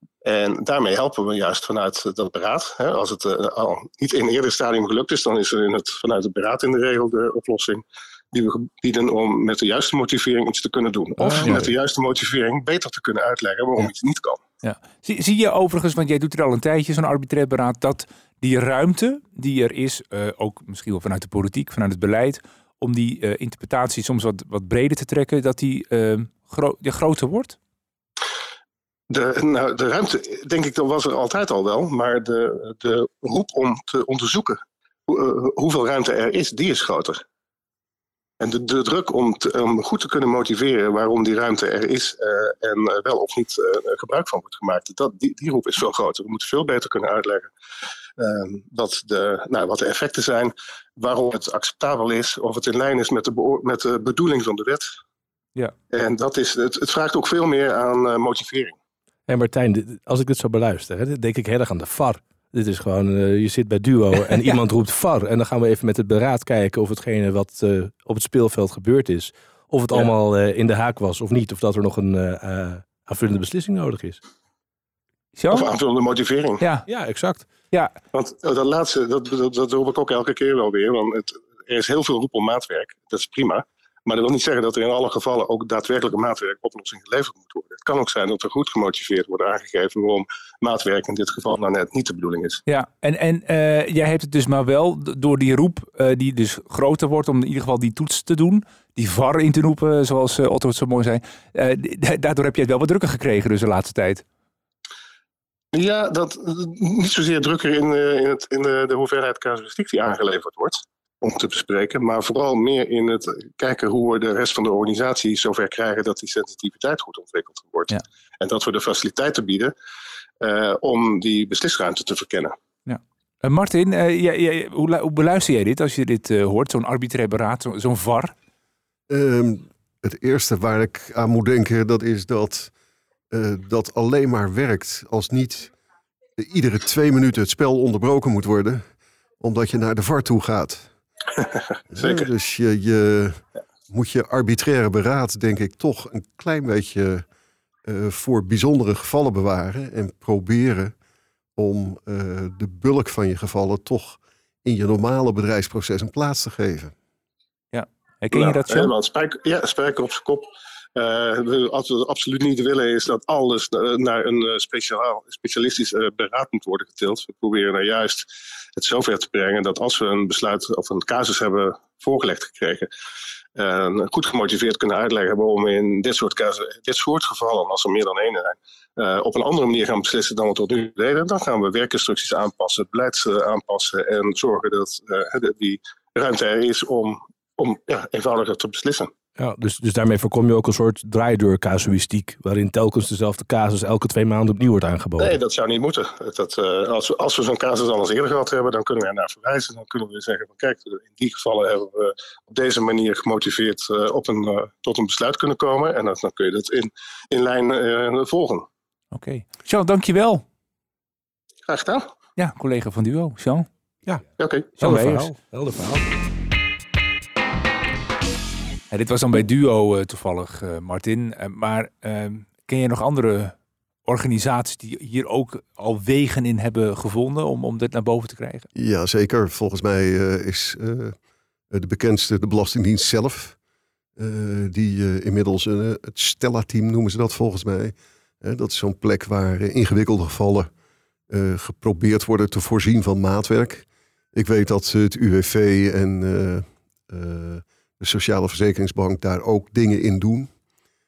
En daarmee helpen we juist vanuit dat beraad. Als het al niet in een eerder stadium gelukt is, dan is er in het, vanuit het beraad in de regel de oplossing die we bieden om met de juiste motivering iets te kunnen doen. Of ah, met de juiste motivering beter te kunnen uitleggen waarom iets niet kan. Ja. Zie, zie, je overigens, want jij doet er al een tijdje, zo'n arbitrair beraad, dat die ruimte die er is, uh, ook misschien wel vanuit de politiek, vanuit het beleid, om die uh, interpretatie soms wat, wat breder te trekken, dat die uh, gro ja, groter wordt? De, nou, de ruimte, denk ik, dat was er altijd al wel. Maar de, de roep om te onderzoeken hoe, hoeveel ruimte er is, die is groter. En de, de druk om, om, goed te kunnen motiveren waarom die ruimte er is uh, en uh, wel of niet uh, gebruik van wordt gemaakt, dat, die, die roep is veel groter. We moeten veel beter kunnen uitleggen ehm, wat, de, nou, wat de effecten zijn, waarom het acceptabel is, of het in lijn is met de, met de bedoeling van de wet. Ja. En dat is, het, het vraagt ook veel meer aan motivering. En Martijn, als ik dit zo beluister, denk ik heel erg aan de VAR. Dit is gewoon, uh, je zit bij Duo en iemand roept VAR. En dan gaan we even met het beraad kijken of hetgene wat uh, op het speelveld gebeurd is, of het allemaal uh, in de haak was of niet. Of dat er nog een aanvullende beslissing nodig is. Zo? Of aanvullende motivering. Ja, ja exact. Ja. Want dat laatste, dat, dat, dat roep ik ook elke keer wel weer. Want het, er is heel veel roep om maatwerk. Dat is prima. Maar dat wil niet zeggen dat er in alle gevallen ook daadwerkelijke maatwerkoplossing geleverd moet worden. Het kan ook zijn dat er goed gemotiveerd wordt aangegeven waarom maatwerk in dit geval nou net niet de bedoeling is. Ja, en, en uh, jij hebt het dus maar wel door die roep uh, die dus groter wordt om in ieder geval die toets te doen, die VAR in te roepen, zoals uh, Otto het zo mooi zei. daardoor heb je het wel wat drukker gekregen dus de laatste tijd. Ja, dat, niet zozeer drukker in, in, het, in de, de hoeveelheid casuïstiek die aangeleverd wordt om te bespreken. Maar vooral meer in het kijken hoe we de rest van de organisatie zover krijgen dat die sensitiviteit goed ontwikkeld wordt. En dat we de faciliteiten bieden uh, om die beslisruimte te verkennen. Ja. Uh, Martin, uh, jij, jij, hoe, hoe, beluister jij dit als je dit hoort, zo'n arbitrair beraad, zo'n zo VAR? Um, het eerste waar ik aan moet denken, dat is dat dat alleen maar werkt als niet iedere twee minuten het spel onderbroken moet worden, omdat je naar de VAR toe gaat. Zeker. dus je, je moet je arbitraire beraad, denk ik, toch een klein beetje uh, voor bijzondere gevallen bewaren. En proberen om uh, de bulk van je gevallen toch in je normale bedrijfsproces een plaats te geven. Herken je Nou, dat zo? helemaal. Spijker, ja, spijker op zijn kop. Eh, we- wat we absoluut niet willen is dat alles eh, naar een eh, speciaal, specialistisch eh, beraad moet worden getild. We proberen nou juist het zover te brengen dat als we een besluit of een casus hebben voorgelegd gekregen, eh, goed gemotiveerd kunnen uitleggen waarom in dit soort, casus, dit soort gevallen, als er meer dan één zijn, eh, op een andere manier gaan beslissen dan we tot nu deden. Dan gaan we werkinstructies aanpassen, het beleid eh, aanpassen en zorgen dat die ruimte er is om, om ja, eenvoudiger te beslissen. Ja, dus, dus daarmee voorkom je ook een soort draaideurcasuïstiek, waarin telkens dezelfde casus elke twee maanden opnieuw wordt aangeboden. Nee, dat zou niet moeten. Dat, eh, als we, als we zo'n casus al eens eerder gehad hebben, dan kunnen we naar verwijzen. Dan kunnen we zeggen van kijk, in die gevallen hebben we op deze manier gemotiveerd eh, op een, eh, tot een besluit kunnen komen. En dan, dan kun je dat in, in lijn eh, volgen. Oké. Jean, dankjewel. Graag gedaan. Ja, collega van Duo. Jean. Ja, Oké. Jean Helder verhaal. Helder verhaal. Dit was dan bij Duo eh, toevallig, eh, Martin. Eh, maar ehm, ken je nog andere organisaties die hier ook al wegen in hebben gevonden om, om dit naar boven te krijgen? Ja, zeker. Volgens mij is de bekendste de Belastingdienst zelf. die inmiddels het Stella-team noemen ze dat volgens mij. Dat is zo'n plek waar ingewikkelde gevallen geprobeerd worden te voorzien van maatwerk. Ik weet dat het UWV en de Sociale Verzekeringsbank daar ook dingen in doen.